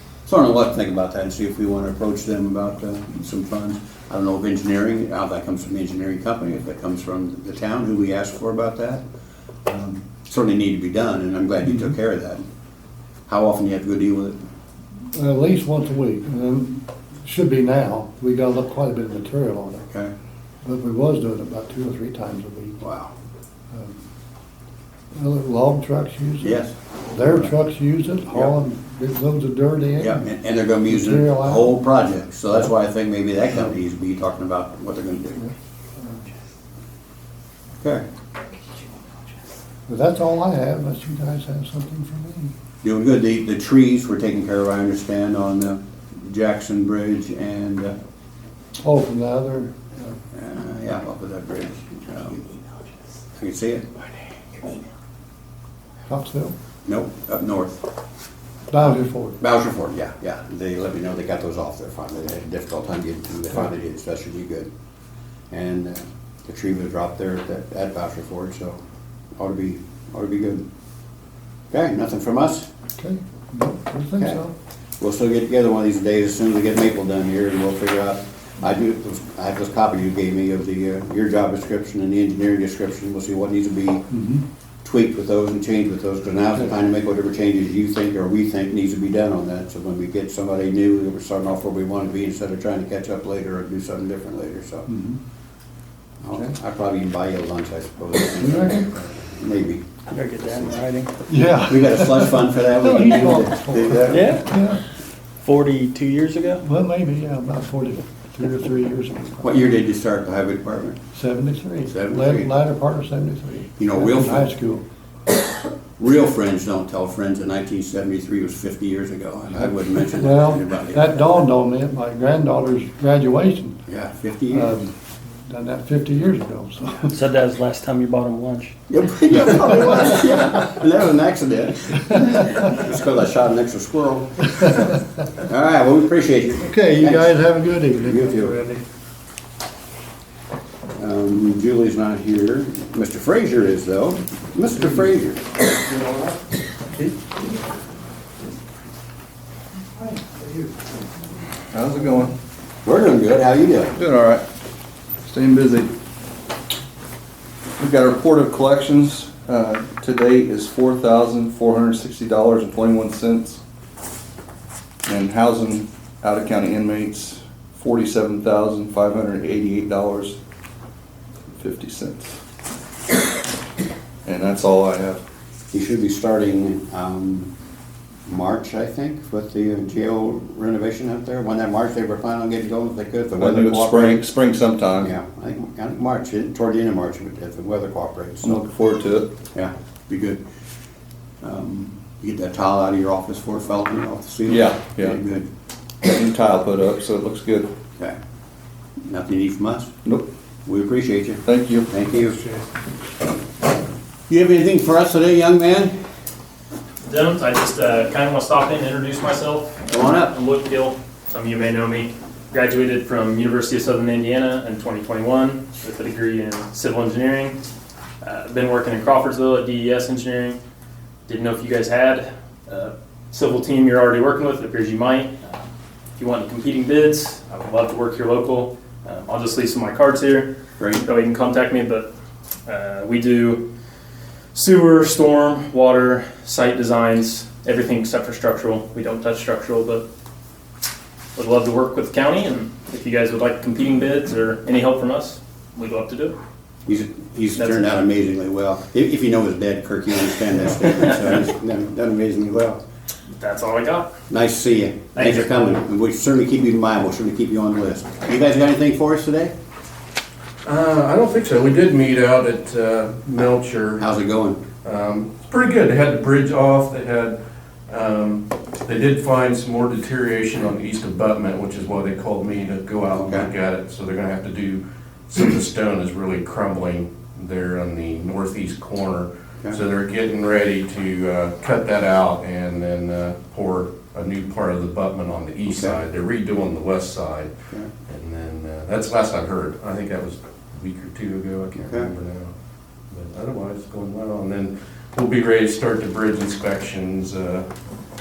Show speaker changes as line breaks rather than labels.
So I don't know what to think about that and see if we want to approach them about uh, some funds. I don't know if engineering, how that comes from the engineering company, if that comes from the town, who we asked for about that. Um, Certainly need to be done, and I'm glad you
Mm-hmm.
took care of that. How often do you have to go deal with it?
At least once a week, and then, should be now, we got a lot- quite a bit of material on it,
Okay,
but we was doing it about two or three times a week.
wow,
Um, well, the Log trucks use it.
yes,
Their trucks use it, hauling big loads of dirt in.
yeah, and and they're gonna be using the
Material out.
whole project, so that's why I think maybe that company needs to be talking about what they're gonna do. Okay,
But that's all I have, unless you guys have something for me.
doing good, the, the trees were taken care of, I understand, on the Jackson Bridge and uh,
Oh, from the other, uh,
Uh, yeah, up at that bridge. Um, I can see it.
Topsail,
Nope, up north.
Bowser Ford.
Bowser Ford, yeah, yeah. They let me know they got those off there finally. They had a difficult time getting through. They finally did, so that should be good. And uh, the tree was dropped there at, that- at Bowser Ford, so ought to be, ought to be good. Okay, nothing from us.
Okay, no, I don't think
Okay.
so.
We'll still get together one of these days as soon as we get Maple done here and we'll figure out. I do, I have this copy you gave me of the, uh, your job description and the engineering description. We'll see what needs to be tweaked with those and changed with those, because now's the time to make whatever changes you think or we think needs to be done on that. So when we get somebody new, we're starting off where we want to be instead of trying to catch up later or do something different later, so. I'll I'll probably even buy you a lunch, I
You
suppose.
reckon?
Maybe.
Better get that in writing.
Yeah.
We got a slush fund for that. We can do that. Do that.
Yeah,
Yeah,
forty-two years ago?
well, maybe, yeah, about forty-three or three years ago.
What year did you start the highway department?
Seventy-three.
Seventy-three.
Latter- Latter part of seventy-three.
You know, real
In High
fun.
school.
Real friends don't tell friends that nineteen seventy-three was fifty years ago, and I wouldn't mention that
Well,
to anybody.
that dawned on me at my granddaughter's graduation,
Yeah, fifty years.
um, done that fifty years ago, so.
Said that was the last time you bought him lunch.
Yep, yeah, probably was, yeah. And that was an accident. It's because I shot an extra squirrel. All right, well, we appreciate you.
Okay, you
Thanks.
guys have a good evening.
You too. Um, Julie's not here. Mr. Frazier is though. Mr. Frazier.
How's it going?
We're doing good. How you doing?
Doing all right. Staying busy. We've got a report of collections. Uh, to date is four thousand four hundred sixty dollars and twenty-one cents. And housing out of county inmates, forty-seven thousand five hundred eighty-eight dollars fifty cents. And that's all I have.
He should be starting, um, March, I think, with the jail renovation out there. When that March, they were planning on getting going if they could. if the
I
weather
think it's spring,
cooperates.
spring sometime.
Yeah, I think, I think March, eh, toward the end of March, if the weather cooperates.
I'm looking forward to it.
Yeah, be good. Um, You get that tile out of your office for Felton, off the ceiling?
Yeah, yeah.
Good,
Got new tile put up, so it looks good.
okay. Nothing you need from us?
Nope.
We appreciate you.
Thank you.
Thank you. You have anything for us today, young man?
don't. I just uh, kind of want to stop in and introduce myself.
Come on up.
I'm Luke Gill. Some of you may know me. Graduated from University of Southern Indiana in 2021 with a degree in civil engineering. Uh, been working in Crawfordsville at DES Engineering. Didn't know if you guys had a civil team you're already working with. It appears you might. Uh, If you want any competing bids, I would love to work here local. Um, I'll just leave some of my cards here.
Great.
That way you can contact me, but uh, we do sewer, storm, water, site designs, everything except for structural. We don't touch structural, but would love to work with the county, and if you guys would like competing bids or any help from us, we'd love to do it.
He's, he's
That's-
turned out amazingly well. If, if you know his dad, Kirk, you understand that statement, so he's done done amazingly well.
That's all I got.
Nice to see you. Thanks for
you.
coming. And We'll certainly keep you in mind, we'll certainly keep you on the list. You guys got anything for us today?
Uh, I don't think so. We did meet out at uh, Melcher.
How's it going?
Um, it's pretty good. They had the bridge off. They had, um, they did find some more deterioration on the east abutment, which is why they called me to go out and look
Okay.
at it. So they're gonna have to do, some of the stone is really crumbling there on the northeast corner.
Okay.
So they're getting ready to uh, cut that out and then uh, pour a new part of the abutment on the east
Okay.
side. They're redoing the west side.
Okay.
And then, uh, that's the last I heard. I think that was a week or two ago. I can't
Okay.
remember now. But otherwise, it's going well. And then we'll be ready to start the bridge inspections, uh,